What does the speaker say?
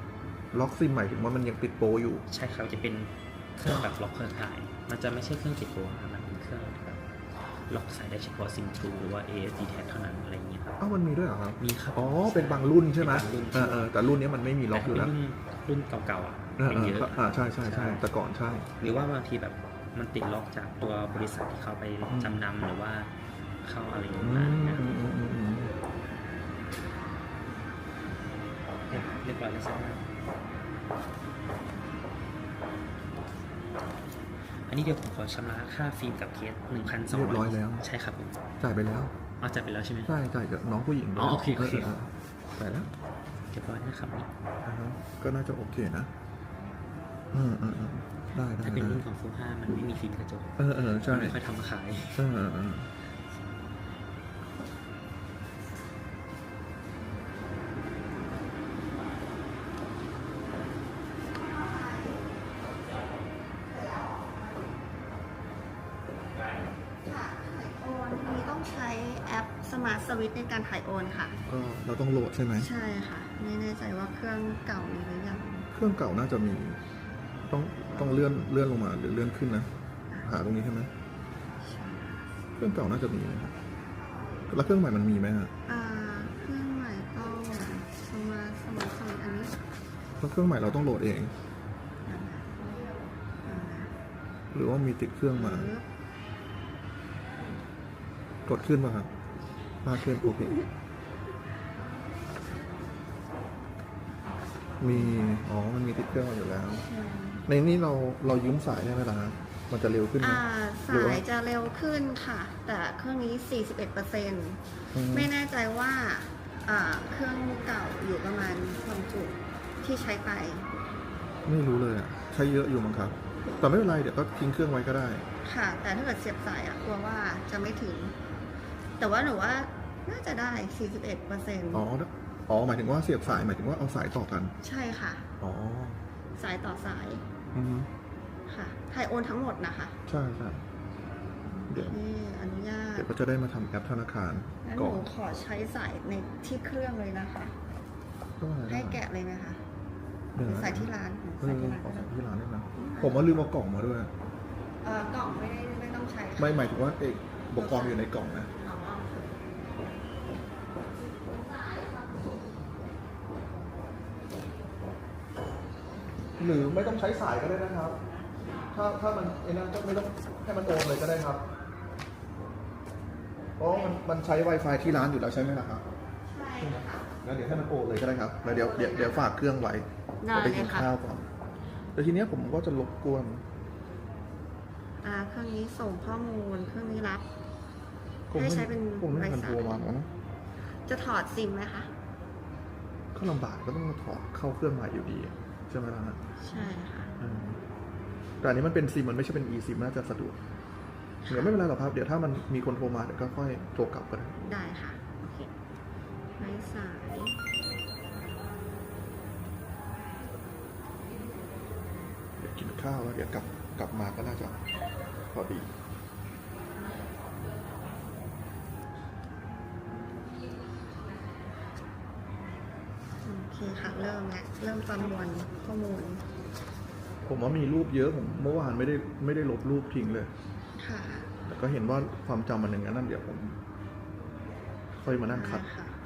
ล็อกซิมหมายถึงว่ามันยังติดโปรอยู่ ใช่ครับจะเป็นเครื่องแบบล็อกเครือข่าย มันจะไม่ใช่เครื่องติดตัวครับมันเป็นเครื่องแบบล็อกสายได้เฉพาะซิมทูหรือว่า ASD tag เท่านั้นอะไรอย่างเงี้ยครับอ้าวมันมีด้วยเหรอครับ มีครับอ๋อเป็นบางรุ่นใช่ไหมเป็นบางรุ่น เออเออแต่รุ่นนี้มันไม่มีล็อกอยู่แต่แล้วรุ่นรุ่นเก่าๆอะ เออเป็นเออเยอะอ่าใช่ใช่ใช่แต่ก่อนใช่ หรือว่าบางทีแบบมันติดล็อกจากตัวบริษัทที่เขาไปจำนำหรือว่าเข้าอะไรอย่างอืเงี้ยมนะอืมอืมอืมอืมเรียบร้อยแล้วใช่ไหมอันนี้เดี๋ยวผมขอชำระค่าฟิล์มกับเคสหนึ่งพันสองเรียบร้อยแล้ว ใช่ครับผม จ่ายไปแล้วเอาจ่ายไปแล้วใช่ไหมใช่จ่ายกับน้องผู้หญิงอ๋อโอเคโอเคจ่ายแล้วเรียบร้อยนะครับนี่อ่าฮะก็น่าจะโอเคนะ อืมอืมอืมได้ได้ถ้าเป็นได้รุ่นของฟูห้ามันไม่มีฟิล์มกระจกเออเออใช่ไม่ค่อยทำมาขายเออเออเออค่ะถ่ายโอนทีนี้ต้องใช้แอป Smart Switch ในการถ่ายโอนค่ะ ก็เราต้องโหลดใช่ไหม ใช่ค่ะ ไม่แน่ใจว่าเครื่องเก่ามีหรือยัง เครื่องเก่าน่าจะมี ต้องต้องเลื่อนเลื่อนลงมาหรือเลื่อนขึ้นนะ หาตรงนี้ใช่ไหมใช่เครื่องเก่าน่าจะมีนะครับแล้วเครื่องใหม่มันมีไหมฮะอ่าเครื่องใหม่ต้อง Smart Smart Switch อันนี้แล้วเครื่องใหม่เราต้องโหลดเองอ่าหรือว่ามีติดเครื่องมาปึ๊บกดขึ้นมาครับมาขึ้นโอเคมี อ๋อ มันมีติดเครื่องมาอยู่แล้ว ใช่ในนี้เราเรายืมสายได้ไหมล่ะฮะมันจะเร็วขึ้นไหม อ่าหรือสาว่ายจะเร็วขึ้นค่ะ แต่เครื่องนี้41%อืมไม่แน่ใจว่าอ่าเครื่องเก่าอยู่ประมาณความจุที่ใช้ไป ไม่รู้เลยอะใช้เยอะอยู่มั้งครับ แต่ไม่เป็นไรเดี๋ยวก็ทิ้งเครื่องไว้ก็ได้ ค่ะ แต่ถ้าเกิดเสียบสายอะกลัวว่าจะไม่ถึง แต่ว่าหนูว่าน่าจะได้ 41%อ๋อ อ๋อ หมายถึงว่าเสียบสายหมายถึงว่าเอาสายต่อกัน ใช่ค่ะ อ๋อ สายต่อสาย อืมค่ะถ่ายโอนทั้งหมดนะคะใช่ใช่เดี๋ยวนี่อนุญาตเดี๋ยวก็จะได้มาทำแอปธนาคารงั้นหก่อนูนขอใช้สายในที่เครื่องเลยนะคะ ก็ได้ให้แกะเลยไหมคะเดี๋ยวหรือนะใส่ที่ร้านเออขอใส่ที่ร้านได้ไหมผมว่าลืมเอากล่องมาด้วย เอ่อกล่องไม่ได้ไม่ต้องใช้ค่ะ ไม่หมายถึงว่าเอกอุปกรณ์อยู่ในกล่องนะ หรือไม่ต้องใช้สายก็ได้นะครับ ถ้าถ้ามันไอ้นั่นก็ไม่ต้องให้มันโอนเลยก็ได้ครับ เพราะมันมันใช้ Wi-Fi ที่ร้านอยู่แล้วใช่ไหมล่ะครับใช่ค่ะงั้นเดี๋ยวให้มันโอนเลยก็ได้ครับ แล้วเดี๋ยวเดี๋ยวเดี๋ยวฝากเครื่องไว้ได้จะไปเลกิยนค่ะข้าวก่อนแต่ทีเนี้ยผมก็จะรบกวน อ่าเครื่องนี้ส่งข้อมูลเครื่องนี้รับ ผมให้ใช้เป็นผมไม่ทันไร้สายโทรมาแล้วนะจะถอดซิมไหมคะ ก็ลำบากก็ต้องมาถอดเข้าเครื่องใหม่อยู่ดี ใช่ไหมล่ะฮะใช่ค่ะอืมแต่อันนี้มันเป็นซิมมันไม่ใช่เป็น e ซิมน่าจะสะดวกเดี๋ยวไม่เป็นไรหรอกครับ เดี๋ยวถ้ามันมีคนโทรมาเดี๋ยวก็ค่อยโทรกลับก็ได้ได้ค่ะ โอเคไร้สาย เดี๋ยวกินข้าวแล้วเดี๋ยวกลับกลับมาก็น่าจะพอดี โอเคค่ะ เริ่มแล้วเริ่มประมวลข้อมูล ผมว่ามีรูปเยอะผมเมื่อวานไม่ได้ไม่ได้ลบรูปทิ้งเลย ค่ะแต่ก็เห็นว่าความจำมันอย่างนั้นนั่นเดี๋ยวผม ค่อยมานั่งคัดได้ค่ะ